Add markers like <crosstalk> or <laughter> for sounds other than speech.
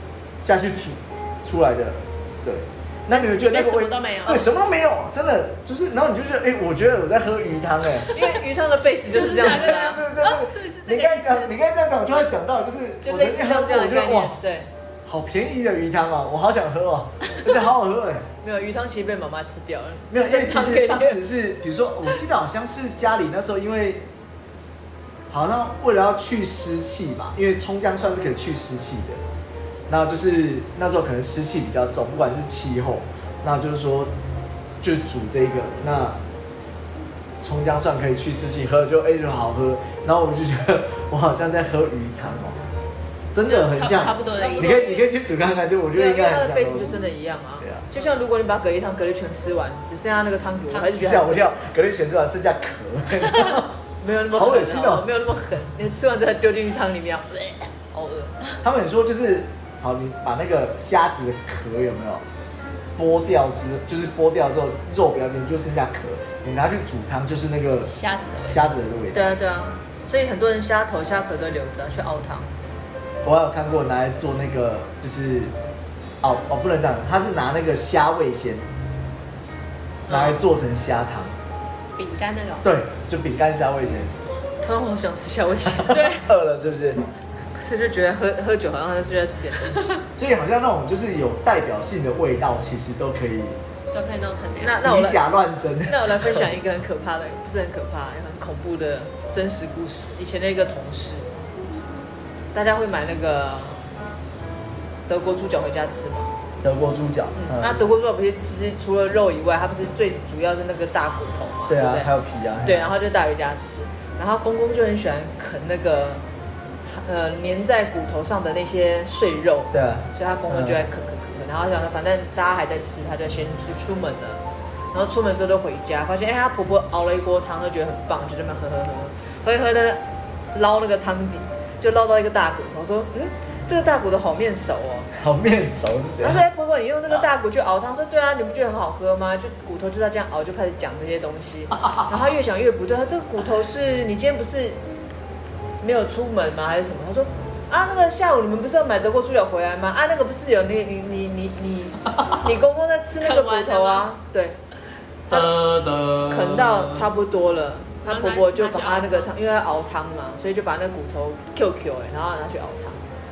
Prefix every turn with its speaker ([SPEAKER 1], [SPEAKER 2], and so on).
[SPEAKER 1] 下去煮出来的，对。那你们觉得那个味
[SPEAKER 2] 里面什么都没有
[SPEAKER 1] 对，什么都没有，真的就是，然后你就觉得，哎、我觉得我在喝鱼汤哎、
[SPEAKER 3] 因为鱼汤的 base 就是这样子
[SPEAKER 2] 就是这样
[SPEAKER 3] 啊，
[SPEAKER 1] 对对
[SPEAKER 2] <laughs> 哦
[SPEAKER 1] 对
[SPEAKER 2] 是不是
[SPEAKER 1] 对，
[SPEAKER 2] 这
[SPEAKER 1] 你
[SPEAKER 2] 个
[SPEAKER 1] 刚才
[SPEAKER 2] 意思
[SPEAKER 1] 讲，你刚才这样讲，我突然想到，就是
[SPEAKER 3] 就
[SPEAKER 1] 我
[SPEAKER 3] 类
[SPEAKER 1] 曾
[SPEAKER 3] 似
[SPEAKER 1] 经
[SPEAKER 3] 像
[SPEAKER 1] 喝
[SPEAKER 3] 这
[SPEAKER 1] 过，
[SPEAKER 3] 样
[SPEAKER 1] 我
[SPEAKER 3] 的
[SPEAKER 1] 觉
[SPEAKER 3] 概
[SPEAKER 1] 得哇
[SPEAKER 3] 念，。对。
[SPEAKER 1] 好便宜的鱼汤啊，我好想喝哦，而且好好喝哎。
[SPEAKER 3] 没有鱼汤其实被妈妈吃掉了，
[SPEAKER 1] 没有，
[SPEAKER 3] 就
[SPEAKER 1] 因
[SPEAKER 3] 是
[SPEAKER 1] 为其
[SPEAKER 3] 汤给
[SPEAKER 1] 实
[SPEAKER 3] 你
[SPEAKER 1] 当时是，比如说，我记得好像是家里那时候，因为好像为了要去湿气吧，因为葱姜蒜是可以去湿气的。那就是那时候可能湿气比较重，不管是气候，那就是说就煮这个，那葱姜蒜可以去湿气，喝了就哎、就好喝。然后我就觉得我好像在喝鱼汤哦，真的很
[SPEAKER 2] 就差
[SPEAKER 1] 像，
[SPEAKER 2] 差不多的意思
[SPEAKER 1] 你可以你可以去煮看看，就我觉
[SPEAKER 3] 对啊，
[SPEAKER 1] 得
[SPEAKER 3] 因
[SPEAKER 1] 应
[SPEAKER 3] 为
[SPEAKER 1] 该
[SPEAKER 3] 它的
[SPEAKER 1] 很像
[SPEAKER 3] base 就真
[SPEAKER 1] 东
[SPEAKER 3] 的
[SPEAKER 1] 西
[SPEAKER 3] 一样啊。
[SPEAKER 1] 对啊
[SPEAKER 3] 就像如果你把蛤蜊汤、蛤蜊全吃完，只剩下那个汤底，我还是觉得
[SPEAKER 1] 吓
[SPEAKER 3] 它
[SPEAKER 1] 我
[SPEAKER 3] 是
[SPEAKER 1] 一跳，隔壁全吃完剩下壳。
[SPEAKER 3] 没有那么
[SPEAKER 1] 好
[SPEAKER 3] 狠啊
[SPEAKER 1] 恶心哦
[SPEAKER 3] 没有那么狠。你吃完之后丢进去汤里面，哦好恶。
[SPEAKER 1] 他们说就是，好，你把那个虾子的壳有没有剥掉之，就是剥掉之后肉不要进去，就剩下壳，你拿去煮汤就是那个
[SPEAKER 2] 虾子的味
[SPEAKER 1] 虾子的味道
[SPEAKER 3] 对。啊对啊，所以很多人虾头虾壳都留着去熬汤。
[SPEAKER 1] 我还有看过拿来做那个就是，哦哦不能这样，他是拿那个虾味鲜，拿来做成虾汤，
[SPEAKER 2] 饼干那个，
[SPEAKER 1] 对，就饼干虾味鲜。
[SPEAKER 3] 突然我想吃虾味鲜， <laughs>
[SPEAKER 2] 对，
[SPEAKER 1] <laughs> 饿了是不是？
[SPEAKER 3] 可是就觉得喝喝酒好像是在吃点东西。
[SPEAKER 1] 所以好像那种就是有代表性的味道，其实都可以
[SPEAKER 2] 都可以弄成那样。
[SPEAKER 3] 那那我
[SPEAKER 1] 以
[SPEAKER 3] 来，
[SPEAKER 1] 假乱真。
[SPEAKER 3] <laughs> 那我来分享一个很可怕的，不是很可怕，也很恐怖的真实故事。以前的一个同事，大家会买那个德国猪脚回家吃吗？
[SPEAKER 1] 德国猪脚，
[SPEAKER 3] 嗯，
[SPEAKER 1] 嗯
[SPEAKER 3] 那德国猪脚不是其实除了肉以外，它不是最主要是那个大骨头嘛？
[SPEAKER 1] 对啊
[SPEAKER 3] 不，
[SPEAKER 1] 还有皮啊，
[SPEAKER 3] 对，然后就带回家吃。然后公公就很喜欢啃那个，呃，粘在骨头上的那些碎肉，
[SPEAKER 1] 对啊，
[SPEAKER 3] 所以他公公就在啃啃啃啃。然后想说，反正大家还在吃，他就先出出门了。然后出门之后就回家，发现哎，她婆婆熬了一锅汤，就觉得很棒，就这么喝喝喝，喝一喝的捞那个汤底，就捞到一个大骨头，说嗯，这个大骨头好面熟哦。
[SPEAKER 1] 好面熟是怎
[SPEAKER 3] 然后说：“？
[SPEAKER 1] 样
[SPEAKER 3] 哎，婆婆，你用那个大骨去熬汤。”说：“对啊，你不觉得很好喝吗？就骨头就要这样熬，就开始讲这些东 <laughs> 西。”然后他越想越不对，他这个骨头是你今天不是没有出门吗？还是什么？他说：“啊，那个下午你们不是要买德国猪脚回来吗？啊，那个不是有你你你你 <laughs> 你你公公在吃那个骨头啊？对，
[SPEAKER 1] 呃的
[SPEAKER 3] 啃到差不多了。”她婆婆就把她嗯那个
[SPEAKER 2] 然后拿
[SPEAKER 3] 汤，因为要熬汤嘛，所以就把那骨头 QQ 哎，然后拿去熬汤。